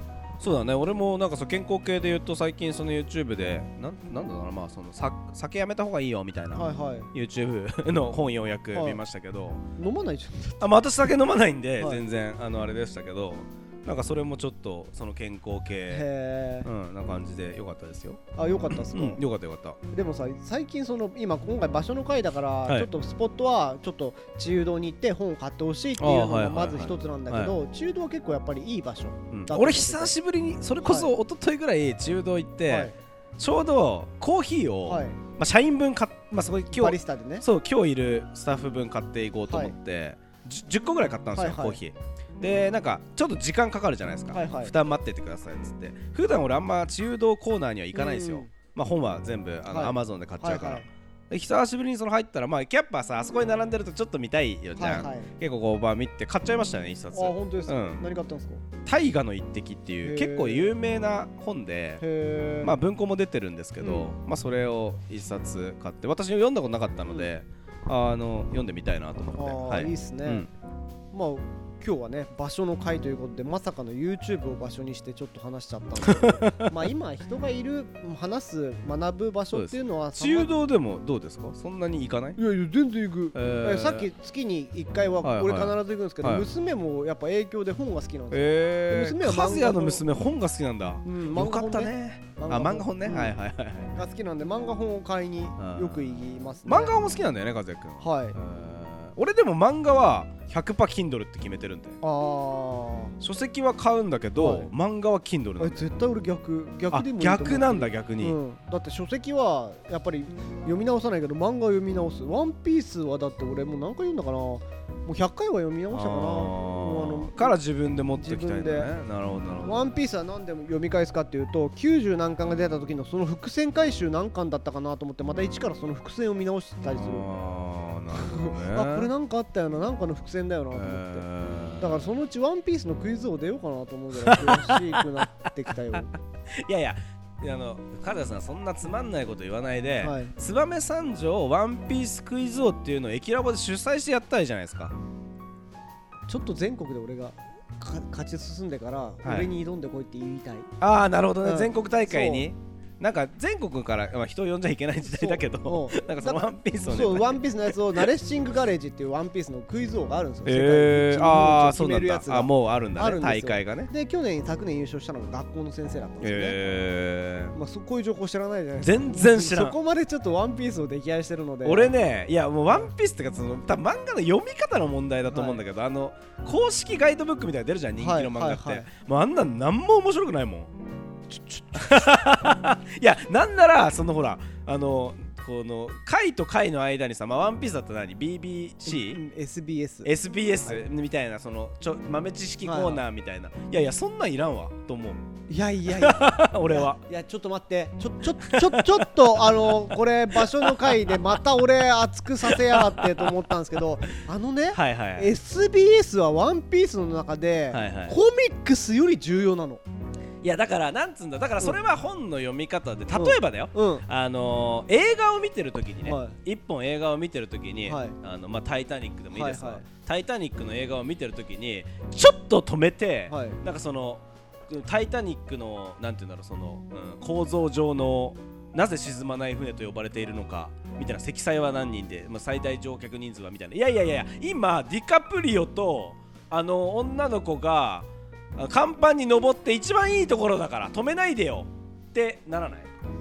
そうだね俺もなんかそう健康系で言うと最近その YouTube でなんなんだろうなまあそのさ酒やめた方がいいよみたいな、はいはい YouTube の本要約はい見ましたけど、飲まないじあまあ、私酒飲まないんで、はい全然あのあれでしたけどなんかそれもちょっとその健康ゃん系、へえうん、な感じでよかったですよ、あよかったっすうか、ん、よかったよかったでもさ最近その今今回場所の回だから、はいちょっとスポットはちょっと自由堂に行って本を買ってほしいっていうのあーはいがはいはまいず一つなんだけど自由堂は結構やっぱりいい場所うんだ、って俺久しぶりにそれこそ一昨日ぐらい自由堂行って、はいちょうどコーヒーを、はいまあ、社員分買っ、まあ、そこで今バ日リスタでねそう今日いるスタッフ分買っていこうと思って、じゅ 10, 個ぐらい買ったんですよ、はいはいコーヒーでなんかちょっと時間かかるじゃないですか、はいはい負担待っててくださいっつって普段俺あんま自由堂コーナーには行かないんですよ、うんまあ本は全部あの、はい Amazon で買っちゃうから、はいはいで久しぶりにその入ったらまあキャッパーさあそこに並んでるとちょっと見たいよじゃん、はいはい結構こうまあ見て買っちゃいましたね一あ冊本当ですか、うん何買ったんですか「大河の一滴」っていへうー結構有名な本でへえまあ文庫も出てるんですけど、まあそれを一冊買って私読んだことなかったので、あの読んでみたいなと思ってあーはいいっすねうんまあ今日はね場所の回ということでまさかの YouTube を場所にしてちょっと話しちゃったんですけ どまあ今人がいる話す学ぶ場所っていうのは中様々道でもどうですかそんなに行かない、いやいや全然行く、ええーさっき月に1回ははいはい俺必ず行くんですけど、はい娘もやっぱ影響で本が好きなんですよ、え娘は漫画和の也の娘本が好きなんだ、うんよかった漫画本ね漫画あ本漫画本ね、うんはいはいはいはいが好きなんで漫画本を買いによく行きますね漫画本も好きなんだよね和也くんはいえー俺でも漫画は 100%Kindle って決めてるんであー書籍は買うんだけど、はい漫画は Kindle なあんだ絶対俺逆あ逆でもいいと思う逆なんだ逆に、うん、だって書籍はやっぱり読み直さないけど漫画は読み直す「ワンピースはだって俺もう何回読んだかなもう100回は読み直したかなもうあのあーから自分で持ってきたいんだね自なるほどなるほどワンピースは何でも読み返すかっていうと90何巻が出た時のその伏線回収何巻だったかなと思ってまた一からその伏線を見直したりするあーなるほどねあこれなんかあったよななんかの伏線だよなと思って、えーだからそのうち「ワンピースのクイズを出ようかなと思うぐらい悔しくなって きたよいやいやいやあの加田さんそんなつまんないこと言わないで、はい燕三条ワンピースクイズ王っていうのを駅ラボで主催してやったらいいじゃないですかちょっと全国で俺がか勝ち進んでからい俺に挑んでこいって言いたい、ああなるほどね、うん全国大会になんか全国から、まあ、人を呼んじゃいけない時代 だけどそううんなんかそのワンピースをねそう、ワンピースのやつをナレッシングガレージっていうワンピースのクイズ王があるんですよ。え世界一日ー、本あ一あそうなんだあう。もうあるんだあねるんです大よ会がねで、去年、昨年優勝したのが学校の先生だったんですよね。えまあ、そこういう情報知らないじゃないー、ですか。全然知らそんこまでちょっとワンピースを溺愛してるので。俺ねいやもう「ワンピースってかその多分漫画の読み方の問題だと思うんだけど、あの公式ガイドブックみたいなの出るじゃん人気の漫画って、はいはいはいもうあんなん何も面白くないもん いやなんならそのほらあのこの回と回の間にさ「まあ、ワンピースだったら何う BBC?SBS ん SBS。みたいなそのちょ豆知識コーナーみたいな、いやいやそんなんいらんわ と思ういやいやいや、俺はいや、ちょっと待って、ちょ、ちょ、ちょ、ちょっと、あの、これ、場所の回で、また俺、熱くさせやがってと思ったんですけど、あのね、はいはい SBS はワンピースの中で、はいはいコミックスより重要なの。いやだからなんつうんだだからそれは本の読み方でん例えばだよ、うん。あのー映画を見てる時にね、は一本映画を見てる時に「はいあのまあ、タイタニック」でもいいですが、はいはいタイタニック」の映画を見てる時にちょっと止めて、はいなんかその「タイタニックの」なんて言うんだろうその、うん構造上のなぜ沈まない船と呼ばれているのかみたいな積載は何人で、まあ、最大乗客人数はみたいないやいやいや今ディカプリオとあの女の子があ甲板に登って一番いいところだから止めないでよってならない